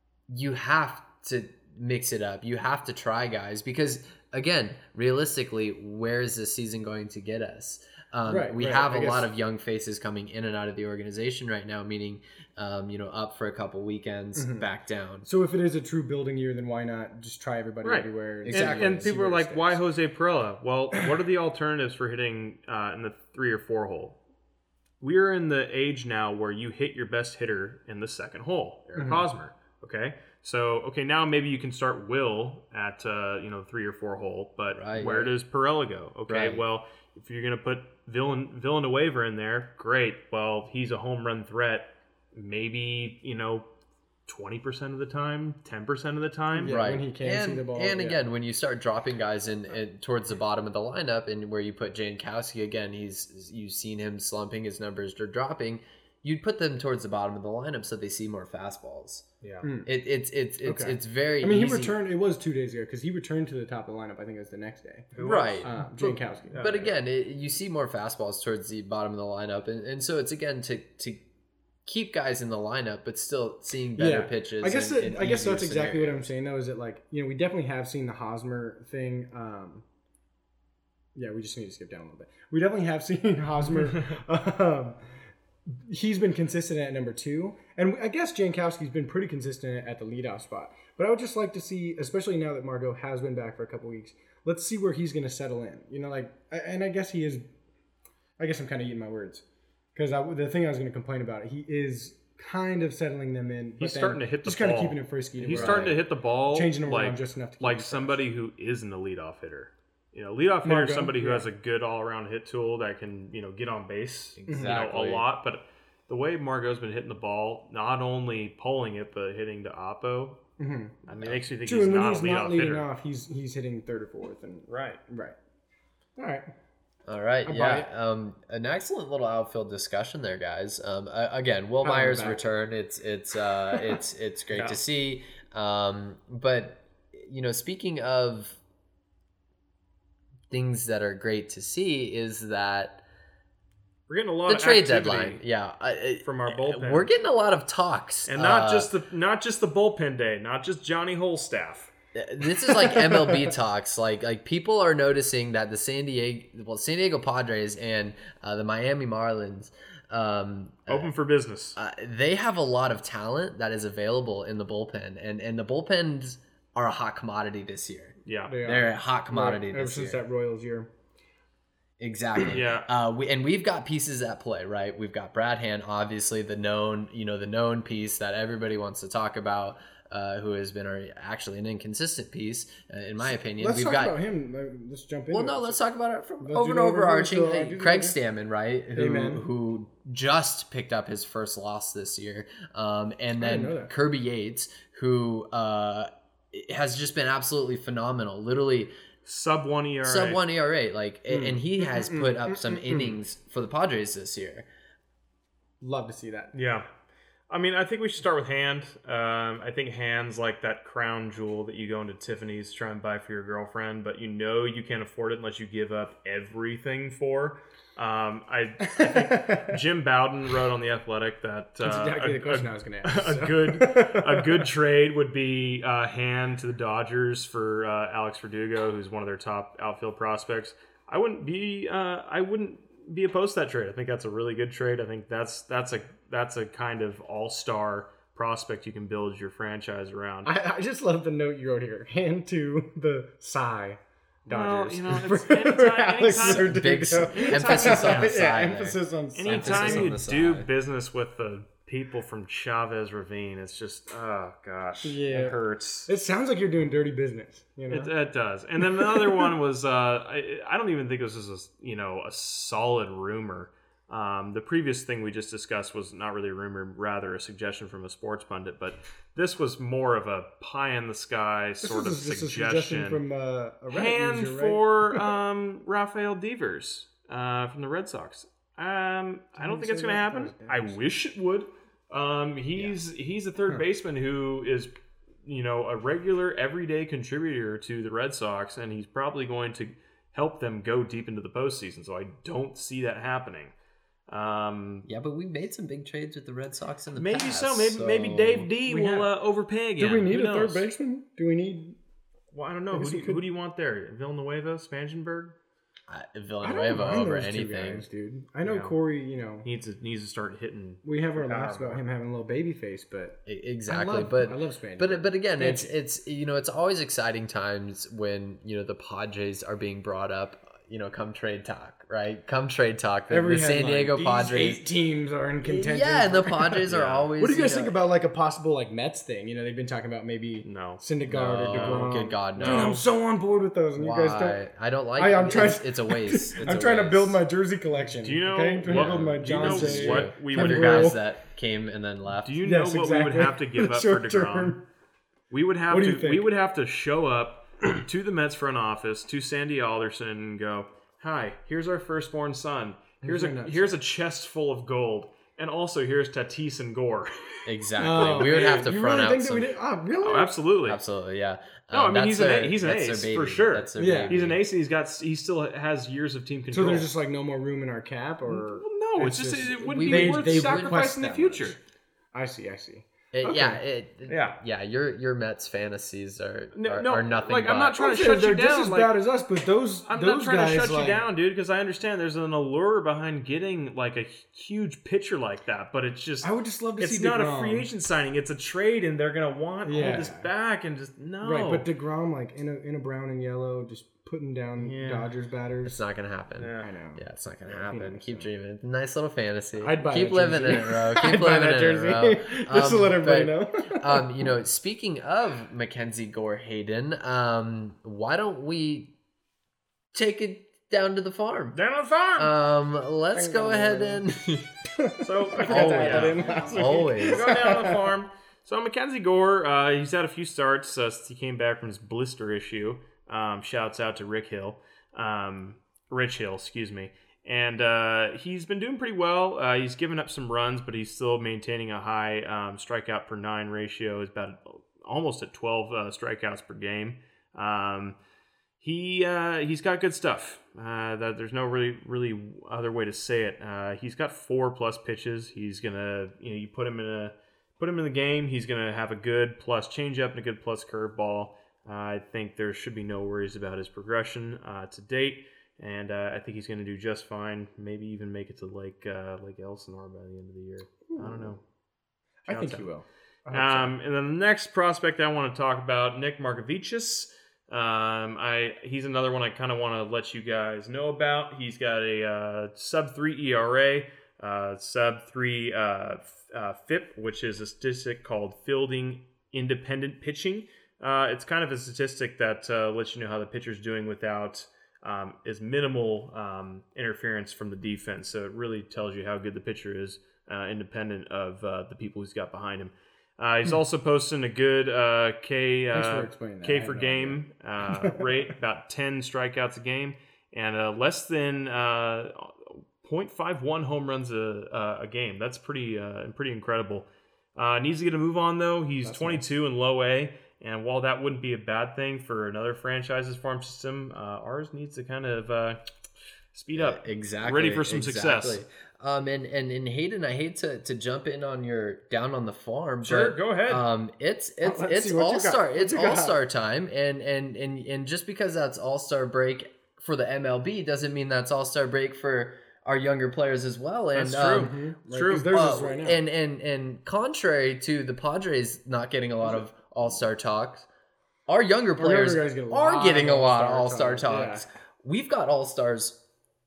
you have to mix it up. You have to try guys because again, realistically, where is this season going to get us? Um, Right, we right. have I a lot of young faces coming in and out of the organization right now, meaning, um, you know, up for a couple weekends, Mhm. back down. So if it is a true building year, then why not just try everybody Right. everywhere? and Exactly. And, and people are where it like, why? Jose Pirela? Well, what are the alternatives for hitting uh, in the three or four hole? We're in the age now where you hit your best hitter in the second hole, Eric Mhm. Hosmer. Okay, so okay, now maybe you can start Will at uh, you know three or four hole, but Right. where Right. does Perella go? Okay, Right. well if you're gonna put Villan Villanueva in there, great. Well, he's a home run threat. Maybe you know. 20% of the time, 10% of the time. Yeah, right. when he can and, see the ball, And yeah. again, when you start dropping guys in, in towards the bottom of the lineup, and where you put Jankowski again, he's you've seen him slumping, his numbers are dropping. You'd put them towards the bottom of the lineup so they see more fastballs. Yeah. Mm. It, it's it's it's Okay. it's very. I mean, he easy. returned. It was two days ago because he returned to the top of the lineup. I think it was the next day. right. Uh, But- Jankowski. Yeah. But again, it, you see more fastballs towards the bottom of the lineup, and, and so it's again to to keep guys in the lineup, but still seeing better pitches. I guess and- that, and I guess that's exactly what I'm saying. Though, is it like you know we definitely have seen the Hosmer thing. Um, yeah, we just need to skip down a little bit. We definitely have seen Hosmer. um, he's been consistent at number two, and I guess Jankowski's been pretty consistent at the leadoff spot. But I would just like to see, especially now that Margot has been back for a couple weeks, let's see where he's going to settle in. You know, like, and I guess he is. I guess I'm kind of eating my words because the thing I was going to complain about, he is kind of settling them in. He's starting to hit the just kind of keeping it frisky. He's where- starting to hit the ball changing them around like, just enough to keep like it fresh. somebody who isn't a leadoff hitter. You know, leadoff hitter is somebody who yeah. has a good all around hit tool that can, you know, get on base you know, Exactly. a lot. But the way Margot's been hitting the ball, not only pulling it, but hitting to Oppo, Mhm. I mean, it makes me think True, he's and when not he's a not leading hitter. off, he's he's hitting third or fourth, and Right. right. All right. All right, I yeah, um, an excellent little outfield discussion there, guys. Um, uh, again, Will Pat on the Myers' return, it's it's uh, it's it's great Yeah. to see. Um, but you know, speaking of things that are great to see, is that We're getting a lot the of trade deadline. Yeah, uh, from our bullpen. we're getting a lot of talks, and not uh, just the not just the bullpen day, not just Johnny Holstaff. This is like MLB talks. Like like people are noticing that the San Diego well San Diego Padres and uh, the Miami Marlins um, uh, Open for business. uh, they have a lot of talent that is available in the bullpen, and and the bullpens are a hot commodity this year. yeah. They are. They're a hot commodity Right, ever since year. that Royals year. Exactly. Yeah. Uh, we, and we've got pieces at play, right? We've got Brad Hand, obviously the known, you know, the known piece that everybody wants to talk about, uh, who has been a, actually an inconsistent piece, uh, in my opinion. Let's we've talk got. about him. Let's jump in. Well, no, let's talk about it from Let's over do and the overarching. overview, so I do the Craig overview. Stammen, right? Who Amen. who just picked up his first loss this year, um, and I didn't know then. Kirby Yates, who uh, has just been absolutely phenomenal. Literally Sub one ERA. sub one ERA, like, Mm. and he has Mm, mm, put mm, up mm, some mm, mm. innings for the Padres this year. Love to see that. Yeah. I mean, I think we should start with Hand. Um, I think Hand's like that crown jewel that you go into Tiffany's to try and buy for your girlfriend, but you know you can't afford it unless you give up everything for. Um, I, I think Jim Bowden wrote on the Athletic that uh, That's exactly a, the question a- I was going to ask. a so. good a good trade would be uh, Hand to the Dodgers for uh, Alex Verdugo, who's one of their top outfield prospects. I wouldn't be uh, I wouldn't be opposed to that trade. I think that's a really good trade. I think that's that's a that's a kind of all star prospect you can build your franchise around. I, I just love the note you wrote here. Hand to the sigh. Well, Dodgers. you know, it's For anytime- anytime- Big s- emphasis on the side there. emphasis on Anytime emphasis on you the do side. business with the people from Chavez Ravine, it's just oh gosh, Yeah. it hurts. It sounds like you're doing dirty business. You know? It, it does. And then the other one was uh, I, I don't even think this is a you know a solid rumor. Um, the previous thing we just discussed was not really a rumor, rather a suggestion from a sports pundit. But this was more of a pie in the sky sort was of just a suggestion. from uh, a Hand user, right? for um, Rafael Devers uh, from the Red Sox. Um, I don't think it's going to happen. I wish it would. Um, he's he's a third baseman who is, you know, a regular everyday contributor to the Red Sox, and he's probably going to help them go deep into the postseason. So I don't see that happening. Um, Yeah, but we made some big trades with the Red Sox in the maybe past. so. Maybe maybe Dave D We will have- uh, overpay again. Do we need Who a third baseman? Do we need Well, I don't know. I Who do, you, could- who do you want there? Villanueva, Spangenberg? Uh, I Villanueva over anything. guys, dude. I know Yeah. Corey. You know, Needs to needs to start hitting. we have our Power laughs about him having a little baby face, but Exactly, I love, but I love Spanish. But but again, it's it's you know it's always exciting times when you know the Padres are being brought up. You know, come trade talk, right? Come trade talk. The, every the San headline, Diego these Padres. eight teams are in contention. Yeah, and the for- Padres are always. What do you guys know- think about like a possible like Mets thing? You know, they've been talking about maybe No. Syndergaard No, or Degrom. good God, Dude, no. I'm so on board with those, and you Why? guys don't. I don't like. I, it. I'm trying. It's, it's a waste. It's I'm a trying to build my jersey collection. Do you know Okay? I'm trying what- to build my do you know John This is Jay. what we Have would your guys that came and then left. Do you know Yes, what we would have to give up for Degrom? We would have to we would have to show up to the Mets front office to Sandy Alderson and go, "Hi, here's our firstborn son. Here's Here's a here's a chest full of gold, and also here's Tatis and Gore." Exactly. Oh, we would have to you front really out think some. that we did? Oh, really? oh, absolutely. Absolutely, yeah. No, I Um, mean, that's he's an their- a- he's an that's their ace, for sure. That's their Yeah. baby. He's an ace, and he's got he still has years of team control. So there's just like no more room in our cap, or well, no, it's, it's just, just- it wouldn't be worth sacrificing the future. much. I see, I see. It- Okay. Yeah, it, Yeah. yeah. Your your Mets fantasies are No, are, no, are nothing. like, I'm not trying to I'm shut saying you they're down, just as like- bad as us, but those I'm those not trying guys to shut like, you down, dude, because I understand there's an allure behind getting like a huge pitcher like that, but it's just I would just love to it's see not DeGrom. a free agent signing; it's a trade, and they're gonna want all this back, and just no. Right, but Degrom like in a in a brown and yellow, just putting down Yeah. Dodgers batters. It's not gonna happen. Yeah. I know. Yeah, it's not gonna Yeah, happen. peanuts, Keep so. dreaming. Nice little fantasy. I'd buy Keep living in it, bro. Keep I'd buy living that in jersey. it, bro. just to Um, let everybody but, know. um, you know, speaking of Mackenzie Gore Hayden, um, why don't we take it down to the farm? down on the farm. Um, let's go ahead and so I forgot Oh, to add yeah. in last week. always. Go down on the farm. So Mackenzie Gore, uh, he's had a few starts uh, since he came back from his blister issue. Um, shouts out to Rick Hill, um, Rich Hill, excuse me. And uh, he's been doing pretty well. Uh, he's given up some runs, but he's still maintaining a high um, strikeout per nine ratio. Is about almost at 12 uh, strikeouts per game. Um, he uh, he's got good stuff. Uh, that there's no really really other way to say it. Uh, he's got four plus pitches. He's gonna you know you put him in a put him in the game. He's gonna have a good plus changeup and a good plus curveball. I think there should be no worries about his progression uh, to date, and uh, I think he's gonna do just fine. Maybe even make it to like uh, like Elsinore by the end of the year. I don't know. I think out. you will. Hope so. Um, and then the next prospect I want to talk about, Nick Margevicius. Um, I he's another one I kind of want to let you guys know about. He's got a uh, sub three ERA, uh, sub three uh, uh, FIP, which is a statistic called fielding independent pitching. Uh, it's kind of a statistic that uh, lets you know how the pitcher's doing without um, is minimal um, interference from the defense. So it really tells you how good the pitcher is, uh, independent of uh, the people he's got behind him. Uh, he's also posting a good uh, K for explaining that. I K for game uh, rate, about ten strikeouts a game, and uh, less than uh, 0.51 home runs a, uh, a game. That's pretty uh, pretty incredible. Uh, needs to get a move on though. He's That's 22 in low A, and while that wouldn't be a bad thing for another franchise's farm system, uh, ours needs to kind of uh, speed up. exactly Ready for some success. Um, and and and Hayden, I hate to to jump in on your down on the farm, Sure, but go ahead. Um, it's it's let's it's see what you all got. star it's all star time, and and and and just because that's all star break for the MLB doesn't mean that's all star break for our younger players as well. And That's true. um, Mhm. Like, True. 'cause theirs uh, right now. and and and contrary to the Padres not getting a lot of all star talks, our younger Our younger players a are getting a lot of all all-star star talk, talks. We've got all stars